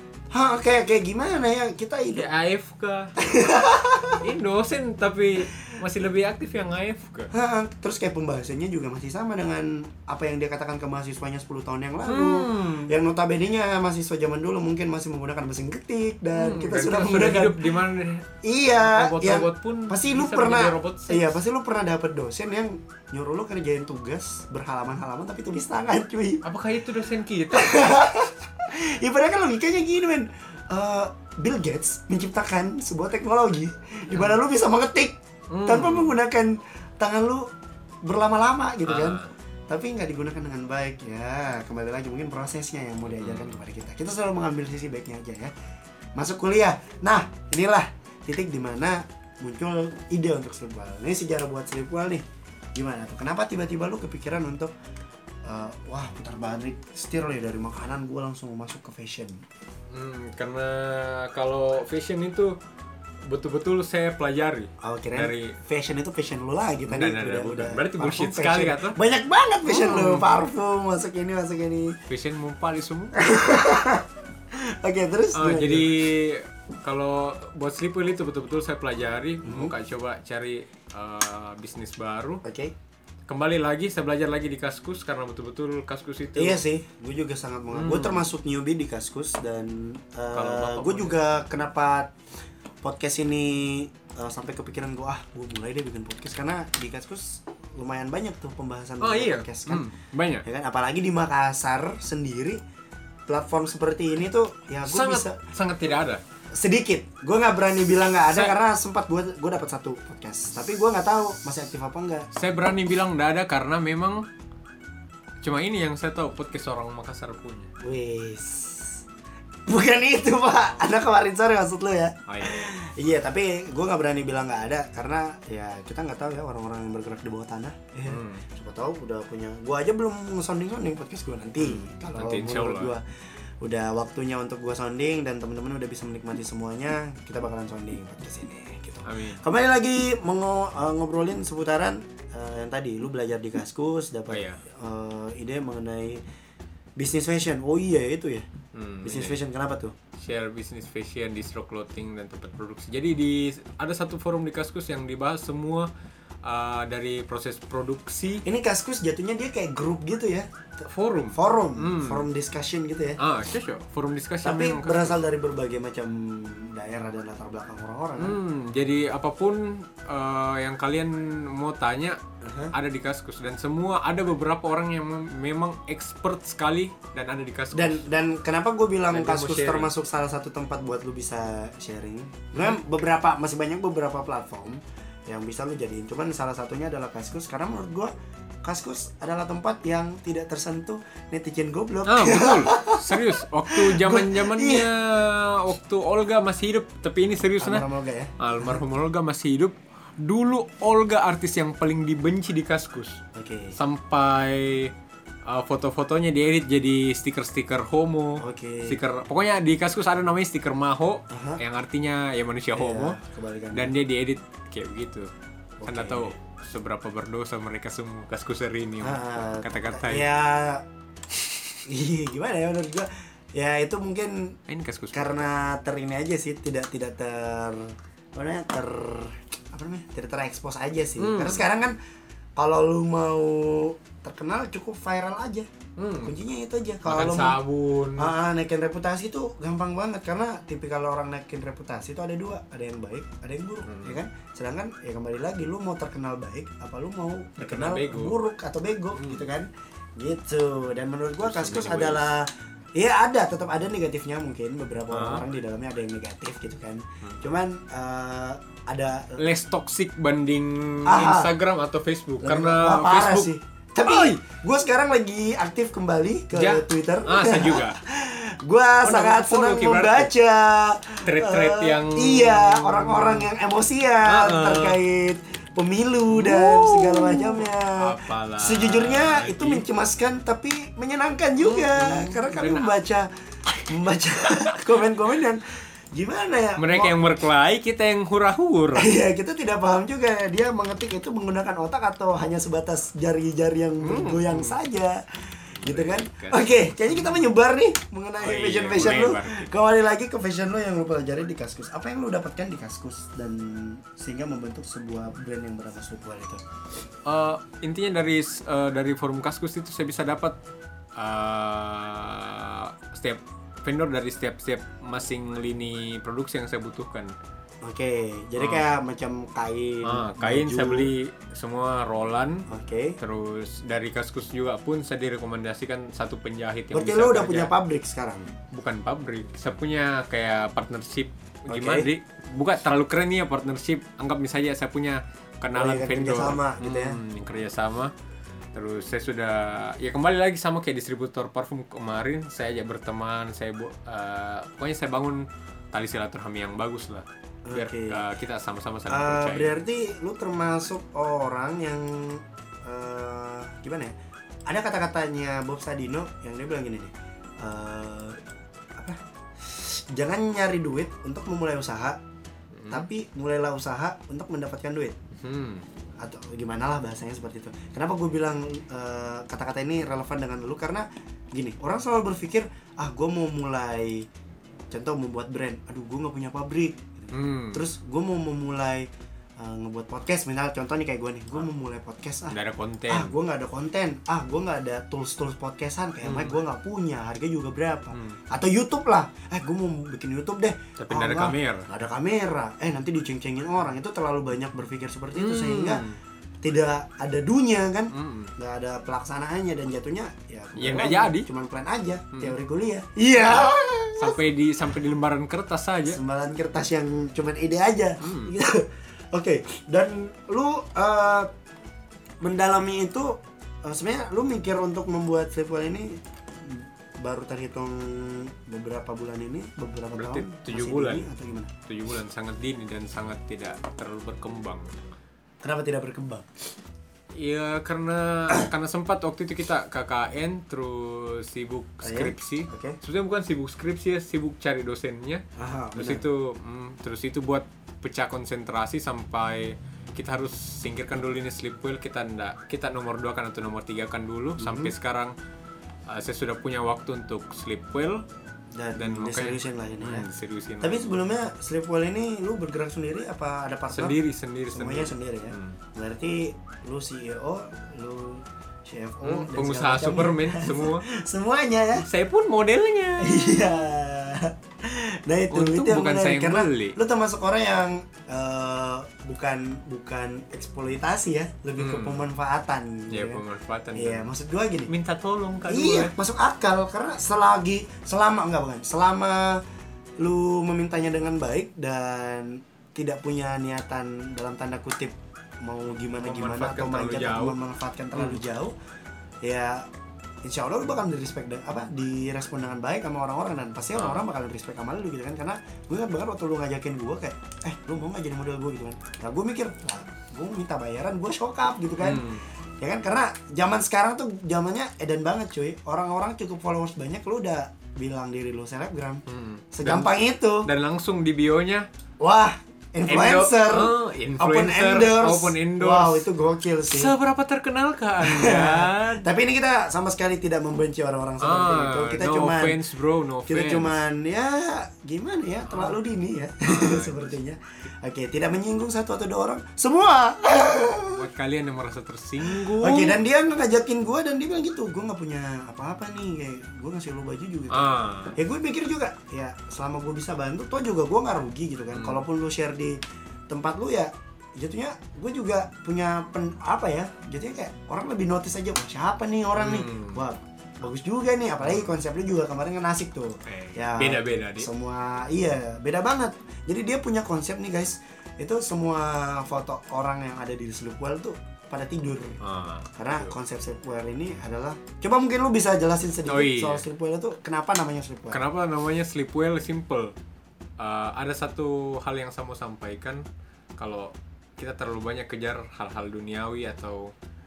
Hah, kayak kayak gimana ya kita hidup kayak AFK. ini dosen tapi masih lebih aktif yang AFK. Hah, terus kayak pembahasannya juga masih sama dengan apa yang dia katakan ke mahasiswanya 10 tahun yang lalu. Hmm. Yang notabene-nya mahasiswa zaman dulu mungkin masih menggunakan mesin ketik Hmm, dan Ya, kita dan sudah menggunakan hidup di mana iya yang- robot-robot pun pasti lu bisa pernah menjadi robot sex. iya pasti lu pernah dapet dosen yang nyuruh lu kerjain tugas berhalaman-halaman tapi tulis tangan cuy Apakah itu dosen kita? ya padahal kan logikanya gini men Eh, Bill Gates menciptakan sebuah teknologi di mana lu bisa mengetik Hmm. tanpa menggunakan tangan lu berlama-lama gitu kan Ah. tapi nggak digunakan dengan baik ya kembali lagi mungkin prosesnya yang mau diajarkan kepada kita kita selalu mengambil sisi baiknya aja ya masuk kuliah nah inilah titik dimana muncul ide untuk sleepwell ini sejarah buat sleepwell nih gimana tuh kenapa tiba-tiba lu kepikiran untuk eh, wah putar balik setir ya dari makanan gue langsung masuk ke fashion Hmm, karena kalau fashion itu betul-betul saya pelajari. Oh, kirain Dari- fashion itu fashion lu lagi tadi. Enggak, enggak, udah, enggak, udah. bukan. Berarti Parfum bullshit fashion. sekali, kata. Banyak banget fashion lu, Hmm. parfum, masuk ini, masuk ini. Fashion mempali semua. Iya, Oke, terus Oh, gimana? jadi kalau buat sleepwell itu betul-betul saya pelajari, Hmm. mau nggak coba cari eh, bisnis baru. Oke. Kembali lagi saya belajar lagi di Kaskus karena betul-betul Kaskus itu Iya sih, gue juga sangat mengaku. Gue termasuk newbie di Kaskus dan Hmm. Kalau Bapak gue boleh. juga kenapa podcast ini eh, sampai kepikiran gue ah gue mulai deh bikin podcast karena di Kaskus lumayan banyak tuh pembahasan Oh tentang iya. podcast kan. Hmm, banyak. Ya kan apalagi di Makassar sendiri platform seperti ini tuh ya gue Sangat bisa sangat tidak ada. sedikit gue nggak berani bilang nggak ada Saya- karena sempat gue gue dapat satu podcast tapi gue nggak tahu masih aktif apa enggak Saya berani bilang tidak ada karena memang cuma ini yang saya tahu podcast orang Makassar punya. wis bukan itu pak anak kemarin sore maksud lo ya Oh, iya. iya tapi gue nggak berani bilang nggak ada karena ya kita nggak tahu ya orang-orang yang bergerak di bawah tanah Hmm. siapa tahu udah punya gue aja belum sounding sounding podcast gue nanti Hmm, kalau nanti insya menurut Allah. gue udah waktunya untuk gue sounding dan teman-teman udah bisa menikmati semuanya kita bakalan sounding podcast ini gitu Amin. Kembali lagi mengo- eh, ngobrolin seputaran eh, yang tadi lu belajar di Kaskus Oh, dapat iya. eh, ide mengenai bisnis fashion. Oh iya itu ya. Hmm, Bisnis iya. fashion kenapa tuh? share bisnis fashion, distro clothing dan tempat produksi. Jadi di ada satu forum di Kaskus yang dibahas semua uh, dari proses produksi Ini Kaskus jatuhnya dia kayak grup gitu ya. forum. Forum, Hmm. forum discussion gitu ya. Ah, cocok. Forum discussion Tapi memang Kaskus. berasal dari berbagai macam daerah dan latar belakang orang-orang. kan? Hmm, jadi apapun uh, yang kalian mau tanya Aha. ada di Kaskus dan semua ada beberapa orang yang mem- memang expert sekali dan ada di Kaskus. dan dan kenapa gue bilang Dan dia mau Kaskus sharing. termasuk salah satu tempat buat lu bisa sharing Memang beberapa masih banyak beberapa platform yang bisa lu jadiin cuman salah satunya adalah Kaskus karena menurut gue Kaskus adalah tempat yang tidak tersentuh netizen goblok Ah betul, serius. Waktu zaman zamannya, waktu Olga masih hidup, tapi ini serius nah. Sama Olga ya almarhum Olga masih hidup dulu Olga artis yang paling dibenci di Kaskus Oke. sampai uh, foto-fotonya diedit jadi stiker-stiker homo, Oke. stiker pokoknya di Kaskus ada namanya stiker maho Aha. yang artinya ya manusia homo Iya, kebalikan. dan dia diedit kayak begitu. Saya nggak Oke. tahu seberapa berdosa mereka semua Kaskuser ini Ah, kata-kata ini. ya Ih, gimana ya menurut gua ya itu mungkin ini Kaskus karena ter ini aja sih tidak tidak ter apa namanya ter apa namanya tidak terekspos aja sih Hmm. karena sekarang kan kalau lu mau terkenal cukup viral aja Hmm, kuncinya itu aja makan kalau lu mau- sabun. Ah, ah, naikin reputasi itu gampang banget karena tipikal orang naikin reputasi itu ada dua ada yang baik ada yang buruk Hmm. ya kan sedangkan ya kembali lagi lu mau terkenal baik apa lu mau Terkenal terkenal bego. buruk atau bego Hmm. gitu kan gitu dan menurut gua Terus kaskus ada yang adalah Iya ada, tetap ada negatifnya mungkin beberapa Ah. Hmm. orang di dalamnya ada yang negatif gitu kan. Cuman eh, ada less toxic banding Ah. Instagram atau Facebook Wah, karena parah Facebook sih. Tapi Oi! gue sekarang lagi aktif kembali ke Ja- Twitter. ah saya juga gue Oh, sangat nang- senang follow Kibar tuh. membaca Thread-thread eh, ya? yang- iya orang-orang yang emosian Ah, ah. terkait pemilu dan Wuh, segala macamnya. apalah Nah, Sejujurnya lagi. itu mencemaskan tapi menyenangkan juga karena kami dan- membaca membaca komen-komen yang gimana ya? mereka Kok- yang berkelahi kita yang hura-hura Iya, kita tidak paham juga dia mengetik itu menggunakan otak atau hanya sebatas jari-jari yang Hmm. bergoyang saja. Gitu kan? Mereka. Oke, kayaknya kita menyebar nih Iya, mengenai Oh iya, fashion-fashion lu. melebar. Kembali lagi ke fashion lu yang lu pelajari di Kaskus. Apa yang lu dapatkan di Kaskus dan sehingga membentuk sebuah brand yang bernama Sweetwell itu? Eh, intinya dari eh, dari forum Kaskus itu saya bisa dapat eh, setiap vendor dari setiap setiap masing lini produksi yang saya butuhkan Oke, jadi kayak macam kain. Ah, kain baju. saya beli semua Roland Oke. terus dari Kaskus juga pun saya direkomendasikan satu penjahit yang Berarti bisa lu udah kerja. punya pabrik sekarang. bukan pabrik saya punya kayak partnership Oke. gimana di bukan terlalu keren nih ya partnership anggap misalnya saya punya kenalan Oh, iya, vendor kerjasama gitu ya. Hmm, kerjasama terus saya sudah ya kembali lagi sama kayak distributor parfum kemarin saya aja berteman saya bu eh, pokoknya saya bangun tali silaturahmi yang bagus lah biar Oke. eh, kita sama-sama saling Eh, percaya berarti lu termasuk orang yang eh, gimana ya? Ada kata-katanya Bob Sadino yang dia bilang gini nih. eh, apa? Jangan nyari duit untuk memulai usaha, Hmm. tapi mulailah usaha untuk mendapatkan duit Hmm. atau gimana lah bahasanya seperti itu. Kenapa gue bilang eh, kata-kata ini relevan dengan lu karena gini orang selalu berpikir ah gue mau mulai contoh membuat brand, aduh gue nggak punya pabrik. gitu Hmm. terus gue mau memulai uh, ngebuat podcast misalnya contoh nih kayak gue nih gue mau mulai podcast ah Nggak ada konten ah gue nggak ada konten ah gue nggak ada tools tools podcastan kayak mic gue nggak punya harga juga berapa Hmm. atau YouTube lah eh gue mau bikin YouTube deh tapi nggak ada Allah, kamera nggak ada kamera eh nanti diceng-cengin orang itu terlalu banyak berpikir seperti itu sehingga tidak ada dunia kan Hmm. nggak ada pelaksanaannya dan jatuhnya ya Ya, nggak kebetulan jadi. cuman plan aja Hmm. teori kuliah iya sampai di sampai di lembaran kertas saja sembalan kertas yang cuman ide Iya. aja Hmm. Gitu. Oke, dan lu eh, mendalami itu eh, sebenarnya lu mikir untuk membuat flipwall ini baru terhitung beberapa bulan ini, beberapa Berarti tahun, tujuh masih bulan. dini atau gimana? tujuh bulan sangat dini dan sangat tidak terlalu berkembang. Kenapa tidak berkembang? Iya karena karena sempat waktu itu kita KKN terus sibuk Ah, ya? skripsi. Oke. Sebenarnya bukan sibuk skripsi ya, sibuk cari dosennya. Aha, Terus benar. itu mm, terus itu buat pecah konsentrasi sampai kita harus singkirkan dulu ini sleepwell kita ndak kita nomor dua kan atau nomor tiga kan dulu Mm-hmm. sampai sekarang uh, saya sudah punya waktu untuk sleepwell dan, dan makanya- diseriusin lah ini ya. Hmm, seriusin Tapi sebelumnya sleepwell ini lu bergerak sendiri apa ada partner? sendiri sendiri Semuanya sendiri sendiri ya. Hmm. Berarti lu CEO, lu CFO, Hmm, dan pengusaha segala macamnya. superman semua Semuanya ya. saya pun modelnya Iya. Nah itu, Untung itu yang bukan menarik. saya yang Karena beli. Lu termasuk orang yang eh, bukan bukan eksploitasi ya, lebih ke Hmm. pemanfaatan. gitu ya kan. pemanfaatan Iya, dan- maksud gua gini. minta tolong kak Iya, dua. masuk akal karena selagi selama enggak bukan, selama lu memintanya dengan baik dan tidak punya niatan dalam tanda kutip mau gimana gimana Memanfaatkan atau terlalu manjat jauh. atau memanfaatkan terlalu jauh, ya insya Allah lu bakal di respect dan apa direspon dengan baik sama orang-orang dan pasti orang-orang bakal respect sama lu gitu kan karena gue kan bahkan waktu lu ngajakin gue kayak eh lu mau nggak jadi model gue gitu kan nah gue mikir lah gue minta bayaran gue shock up gitu kan Hmm. ya kan karena zaman sekarang tuh zamannya edan banget cuy orang-orang cukup followers banyak lu udah bilang diri lu selebgram Hmm. segampang itu dan, dan langsung di bio-nya wah influencer Endo- oh, open influencer, enders open endorse. wow itu gokil sih Seberapa terkenal kah Anda? tapi ini kita sama sekali tidak membenci orang-orang seperti ah, itu kita no cuman offense bro, no offense. kita cuman ya gimana ya terlalu dini ya sepertinya oke tidak menyinggung satu atau dua orang semua Buat kalian yang merasa tersinggung. Oke, dan dia ngajakin gue dan dia bilang gitu, gue nggak punya apa-apa nih, kayak gue ngasih lo baju juga. Ah, Ya gue pikir juga, ya selama gue bisa bantu, toh juga gue nggak rugi gitu kan. Hmm. Kalaupun lu share di tempat lu ya, jatuhnya gue juga punya pen, apa ya, jatuhnya kayak orang lebih notice aja, "Wah, siapa nih orang nih, Hmm. wah bagus juga nih, apalagi konsep lu juga kemarin kan asik tuh. Eh, Ya, beda-beda deh. Semua iya beda banget. Jadi dia punya konsep nih guys, itu semua foto orang yang ada di Sleepwell tuh pada tidur. Ah, Karena gitu. konsep sleepwear ini adalah Coba mungkin lu bisa jelasin sedikit Oh, iya. soal sleepwear itu kenapa namanya sleepwear? Kenapa namanya sleep well simple? Eh, ada satu hal yang saya mau sampaikan kalau kita terlalu banyak kejar hal-hal duniawi atau